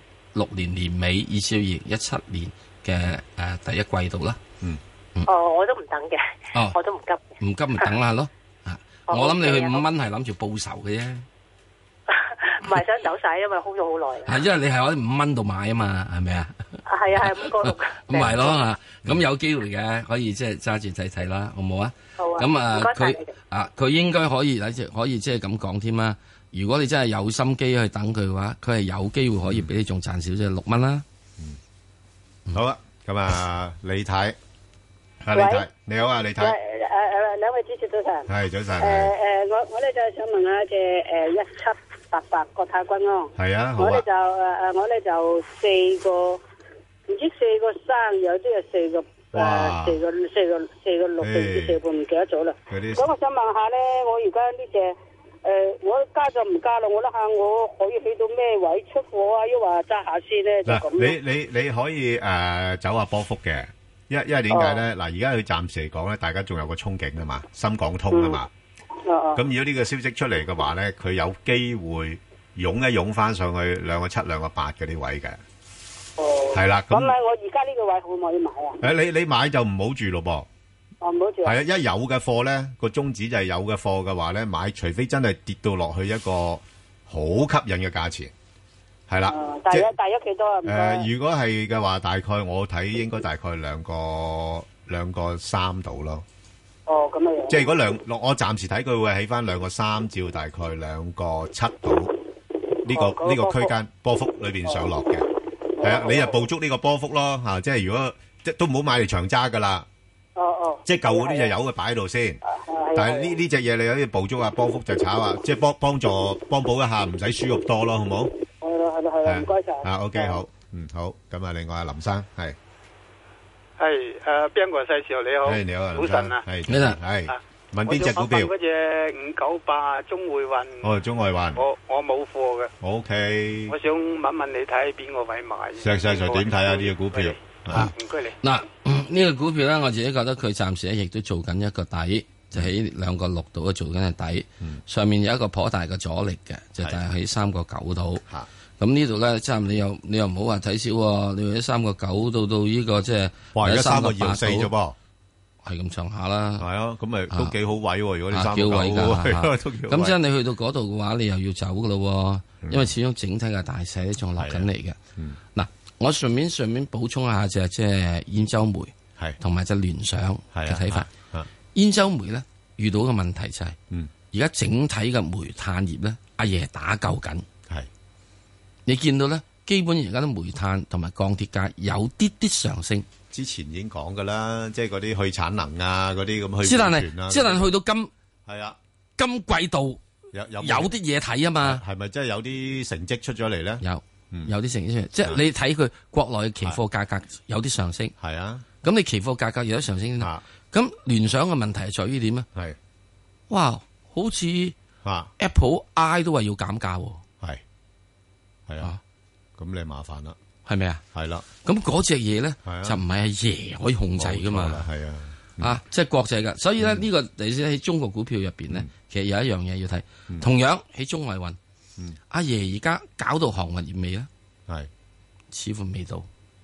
六年年尾，以至二零一七年嘅誒、第一季度啦。嗯，哦，我都唔等嘅哦，我都唔急嘅。唔急咪等下咯。哦我諗你 OK 去啊五蚊係諗住報仇嘅啫。唔係想走晒，因為空咗好耐啦。係啊因為你係可以五蚊度買啊嘛，係咪啊？係啊係五個六。咁咪係咯啊，咁有機會嘅，可以即係揸住睇睇啦，好唔好啊？好啊咁啊唔該，晒佢你哋啊，佢應該可以，可以即係咁講添啦。如果你真係有心機去等佢嘅話，佢係有機會可以俾你仲賺少少六蚊啦。好啊，咁啊，李太，啊李太喂，你好啊，李喂誒太，誒，兩位主持早晨。係早誒晨，誒，我我咧就想問下只誒一七八八國泰君安。係啊好啊我咧就誒誒，我咧就四個，唔知四個三，有啲係四個誒哇四個四個四個六定唔知唉四個半，唔記得咗啦。嗰啲咁我想問下咧，我而家呢只誒，我加就唔加啦，我諗下我可以去到咩位出貨啊？抑或揸下先咧？就咁咯。嗱，你你你可以誒走下波幅嘅，因因為點解咧？嗱，而家佢暫時嚟講咧，大家仲有個憧憬啊嘛，深港通啊嘛。哦嗯咁如果呢個消息出嚟嘅話咧，佢有機會湧一湧翻上去兩個七、兩個八嘅呢位嘅。哦。係啦，咁咁咪我而家呢個位可唔可以買啊？誒你你買就唔好住咯噃。我唔好住。係啊，一有嘅貨咧，個宗旨就係有嘅貨嘅話咧，買除非真係跌到落去一個好吸引嘅價錢，係啦，啊大啊即約係大約幾多啊？唔誒、該。如果係嘅話，大概我睇應該大概兩個兩個三度咯，哦，咁樣樣。即係如果兩我暫時睇佢會起翻兩個三至大概兩個七度呢、個哦嗰個呢、個區間波幅裏邊上落嘅，係啊，你就捕捉呢個波幅咯嚇、即係如果即都唔好買嚟長揸噶啦。哦哦。啊即係舊嗰啲就有嘅擺喺度先，但係呢呢只嘢你可以捕捉下波幅就炒啊，即係幫幫助幫補一下，唔使輸肉多咯，好冇？係啦係啦係啦，唔該晒。啊，OK，好，嗯好，咁啊，另外阿林生係，系诶，边个世潮你好？係你好啊，早林晨啊，係早晨係啊問邊只股我票想問？嗰只五九八中汇运，哦，中外環我我冇货嘅， ，OK，我想問問你睇边個位買？石 Sir 點睇啊？呢個股票啊，唔該你。嗱，嗯呢個股票咧，我自己覺得佢暫時咧亦都做緊一個底，就喺兩個六度做緊嘅底，嗯上面有一個頗大嘅阻力嘅，就大概喺三個九度。咁呢度咧，即係你又你又唔好話睇少喎，你喺三個九到到呢個即係，哇，而家三個或者二3.8四啫噃，係咁上下啦。係啊，咁咪都幾好位喎，如果你啊三個幾好位㗎係啊 都嚇幾好位嗯咁即係你去到嗰度嘅話，你又要走噶咯喎，因為始終整體嘅大勢都仲落緊嚟啊嘅。嗱，我順便順便補充下就係即係燕州煤，同埋就聯想啊嘅睇法。燕州煤咧遇到嘅問題就係，嗯而家整體嘅煤炭業咧，阿爺係打救緊。係你見到咧，基本而家啲煤炭同埋鋼鐵價有啲啲上升。之前已經講㗎啦，即係嗰啲去產能啊，嗰啲咁去之但庫存啊係，之但係去到今係啊，今季度有有有啲嘢睇啊嘛。係咪真係有啲成績出咗嚟咧？有，嗯有啲成績出嚟，即啊係你睇佢國內嘅期貨價格有啲上升。係啊，咁你期貨價格有啲上升，咁聯想嘅問題係在於點咧？係，哇，好似 Apple I 都話要減價喎。係，係啊，咁你麻煩啦，係咪啊？係啦，咁嗰只嘢咧啊就唔係阿爺可以控制噶嘛。係啊，啊，即係國際㗎。所以咧，呢個你先喺中國股票入邊咧，其實有一樣嘢要睇。同樣喺中外運，阿爺而家搞到航運業未咧？係，似乎未到，